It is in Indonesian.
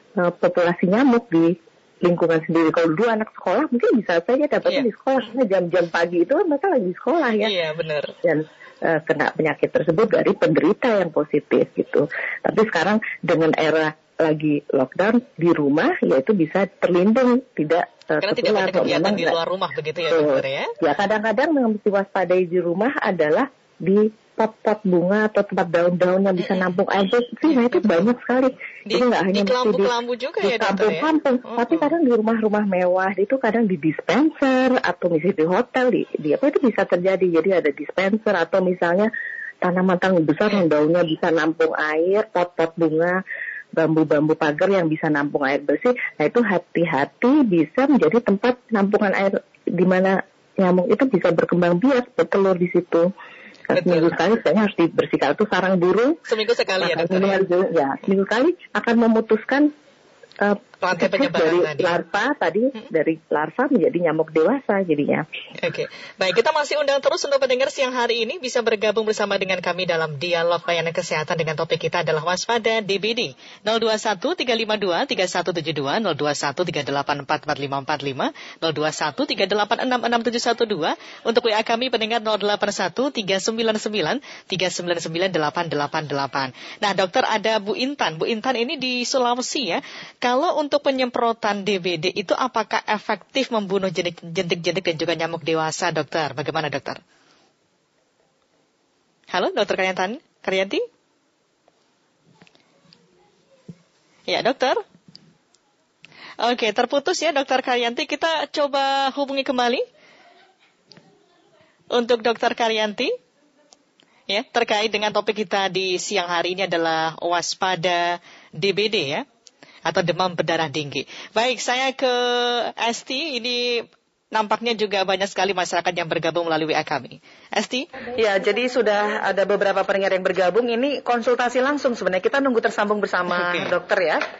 uh, populasi nyamuk di lingkungan sendiri. Kalau dulu anak sekolah mungkin bisa saja dapatnya yeah. di sekolah karena jam-jam pagi itu kan mereka lagi di sekolah ya. Iya yeah, benar. Dan uh, kena penyakit tersebut dari penderita yang positif gitu. Tapi sekarang dengan era lagi lockdown di rumah yaitu bisa terlindung tidak uh, Karena tidak ada kegiatan di luar rumah begitu ya dokter ya? Ya kadang-kadang yang mesti waspadai di rumah adalah di pot-pot bunga atau tempat daun-daun yang bisa nampung air bersih, nah itu banyak sekali. Di, Jadi nggak hanya di kelambu-kelambu juga di ya kampung-kampung, ya? tapi kadang di rumah-rumah mewah itu kadang di dispenser atau misalnya di hotel di, di apa itu bisa terjadi. Jadi ada dispenser atau misalnya tanaman-tanaman besar yang daunnya bisa nampung air, pot-pot bunga bambu-bambu pagar yang bisa nampung air bersih. Nah itu hati-hati bisa menjadi tempat nampungan air di mana nyamuk itu bisa berkembang biak bertelur di situ. Seminggu sekali kayaknya harus dibersihkan itu sarang burung. Seminggu sekali ya dokter. Ya? ya, seminggu sekali akan memutuskan uh, rantai penyebaran dari tadi. larva tadi hmm. dari larva menjadi nyamuk dewasa jadinya. Oke, okay. baik kita masih undang terus untuk pendengar siang hari ini bisa bergabung bersama dengan kami dalam dialog layanan kesehatan dengan topik kita adalah waspada DBD 021 352 3172 021 3844545 021 3866712 untuk WA kami pendengar 081 399 399 888. Nah dokter ada Bu Intan, Bu Intan ini di Sulawesi ya. Kalau untuk penyemprotan DBD itu apakah efektif membunuh jentik-jentik dan juga nyamuk dewasa, dokter? Bagaimana, dokter? Halo, dokter Karyantan? Karyanti? Ya, dokter. Oke, terputus ya, dokter Karyanti. Kita coba hubungi kembali untuk dokter Karyanti. Ya, terkait dengan topik kita di siang hari ini adalah waspada DBD ya atau demam berdarah tinggi. Baik, saya ke Esti. Ini nampaknya juga banyak sekali masyarakat yang bergabung melalui WA kami. Esti? Ya, jadi sudah ada beberapa pendengar yang bergabung. Ini konsultasi langsung sebenarnya. Kita nunggu tersambung bersama okay. dokter ya.